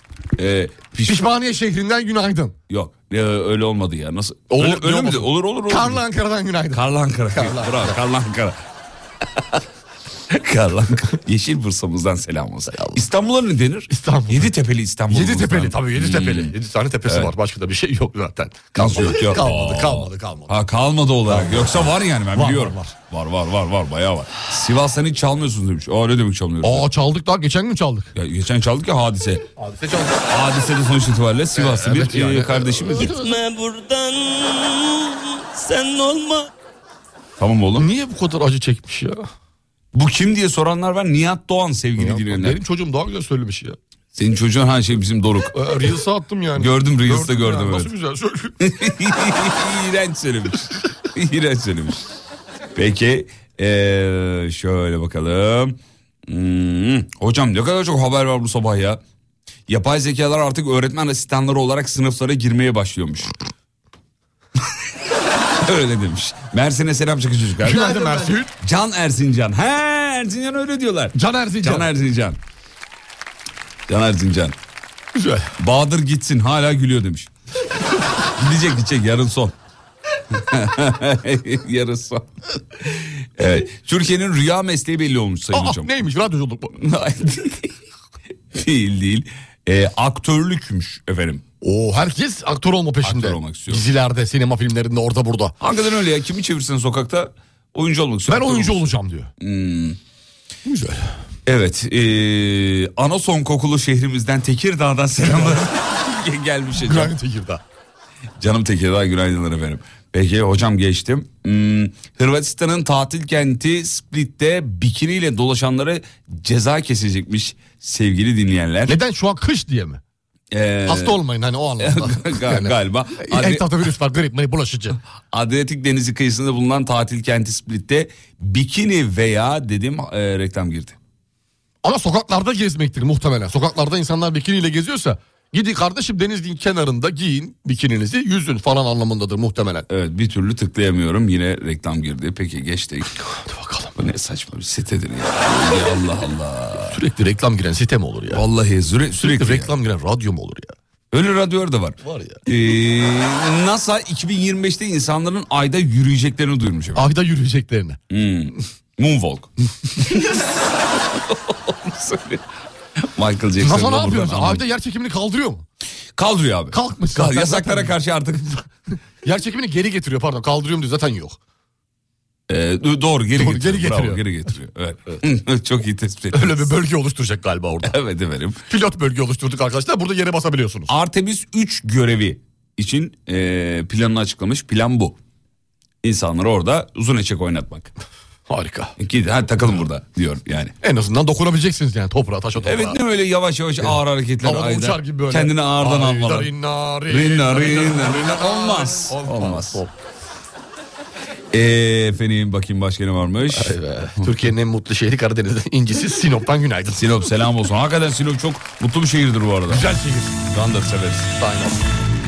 Ee, piş... Pişmaniye şehrinden günaydın. Yok e, öyle olmadı ya. Nasıl? Olur, öyle, öyle yok. miydi? Olur olur olur. Karlı Ankara'dan günaydın. Karlı Ankara. Bravo. Karlı Ankara. Karlı Ankara. Yeşil Bursa'mızdan selam olsun. İstanbul'a ne denir? İstanbul. Yeditepe'li İstanbul. Yedi tepeli tabii Hmm. yedi tepeli. Yedi tane tepesi var başka da bir şey yok zaten. Kalmadı yok, yok. kalmadı kalmadı kalmadı. Ha kalmadı olarak. Yoksa var yani ben Var, biliyorum. var, var var var var bayağı var. Sivas'tan hiç çalmıyorsunuz demiş. Aa ne demek çalmıyorsunuz? Aa çaldık daha geçen gün çaldık. Ya, geçen çaldık ya hadise. Hadise çaldık. Hadise de sonuç itibariyle Sivaslı Evet, bir yani. e, kardeşimiz. Gitme buradan Sen olma Tamam oğlum. Niye bu kadar acı çekmiş ya? Bu kim diye soranlar var. Nihat Doğan sevgili dinleyenler. Benim çocuğum daha güzel söylemiş ya. Senin çocuğun ha şey bizim Doruk. Ee, Reels'a attım yani. Gördüm, Reels'te ya, gördüm, Nasıl evet. güzel söylüyor. İğrenç söylemiş. İğrenç söylemiş. Peki eee, şöyle bakalım. Hmm, hocam ne kadar çok haber var bu sabah ya. Yapay zekalar artık öğretmen asistanları olarak sınıflara girmeye başlıyormuş. öyle demiş. Mersin'e selam çakıcı çocuklar. Günaydın Mersin. Can Erzincan. He Erzincan öyle diyorlar. Can Erzincan. Can Erzincan. Can Erzincan. Güzel. Bahadır gitsin hala gülüyor demiş. Gidecek gidecek yarın son. yarın son. Evet. Türkiye'nin rüya mesleği belli olmuş Sayın Aa, Hocam. neymiş radyoculuk bu? değil değil. Ee, aktörlükmüş efendim. Oo herkes aktör olma peşinde. Aktör olmak istiyor. Dizilerde, sinema filmlerinde orada burada. Hakikaten öyle ya. Kimi çevirsen sokakta oyuncu olmak istiyor. Hmm. Ben aktör oyuncu olmak olacağım diyor. Güzel. Evet. Ee, Anason kokulu şehrimizden Tekirdağ'dan selamlar. Gel- Gelmiş hocam. Günaydın Tekirdağ. Canım Tekirdağ günaydınlar efendim. Peki hocam geçtim. Hmm, Hırvatistan'ın tatil kenti Split'te bikiniyle dolaşanlara ceza kesilecekmiş sevgili dinleyenler. Neden şu an kış diye mi? Ee, Hasta olmayın hani o anlamda. Ga- galiba. Yani, Adre- etrafta virüs var grip mani bulaşıcı. Adriyatik Denizi kıyısında bulunan tatil kenti Split'te bikini veya dedim e, reklam girdi. Ama sokaklarda gezmektir muhtemelen. Sokaklarda insanlar bikiniyle geziyorsa gidin kardeşim denizin kenarında giyin bikininizi yüzün falan anlamındadır muhtemelen. Evet bir türlü tıklayamıyorum yine reklam girdi. Peki geçtik. Hadi bakalım. Bu ne saçma bir sitedir ya. Ya Allah Allah. Sürekli reklam giren site mi olur ya? Vallahi süre, sürekli. Sürekli reklam giren radyo mu olur ya? Öyle radyolar da var. Var ya. Ee, NASA 2025'te insanların ayda yürüyeceklerini duyurmuş. efendim. Ayda yürüyeceklerini. Moonwalk. Söyle. Michael Jackson. NASA ne yapıyor? Ayda yer çekimini kaldırıyor mu? Kaldırıyor abi. Kalkmış. Kal- zaten. Yasaklara karşı artık. Yer çekimini geri getiriyor pardon kaldırıyorum diyor zaten yok. Ee, do- doğru geri Doğru, getiriyor. geri Bravo, getiriyor. geri getiriyor. Evet. Çok iyi tespit ettiniz. Öyle bir bölge oluşturacak galiba orada. Evet efendim. Pilot bölge oluşturduk arkadaşlar burada yere basabiliyorsunuz. Artemis 3 görevi için e, ee, planını açıklamış. Plan bu. İnsanları orada uzun eşek oynatmak. Harika. Gidin hadi takılın burada diyor yani. En azından dokunabileceksiniz yani toprağa taşa toprağa. Evet ne böyle yavaş yavaş ağır hareketler Havada ayda. uçar gibi böyle. Kendini ağırdan Ayda almalı. Rinna rinna Rinna, rinna, rinna. Olmaz. Olmaz. Ee, efendim bakayım başka ne varmış? Vay be. Türkiye'nin en mutlu şehri Karadeniz'in incisi Sinop'tan günaydın. Sinop selam olsun. Hakikaten Sinop çok mutlu bir şehirdir bu arada. Güzel şehir. Ben de severiz. Aynen.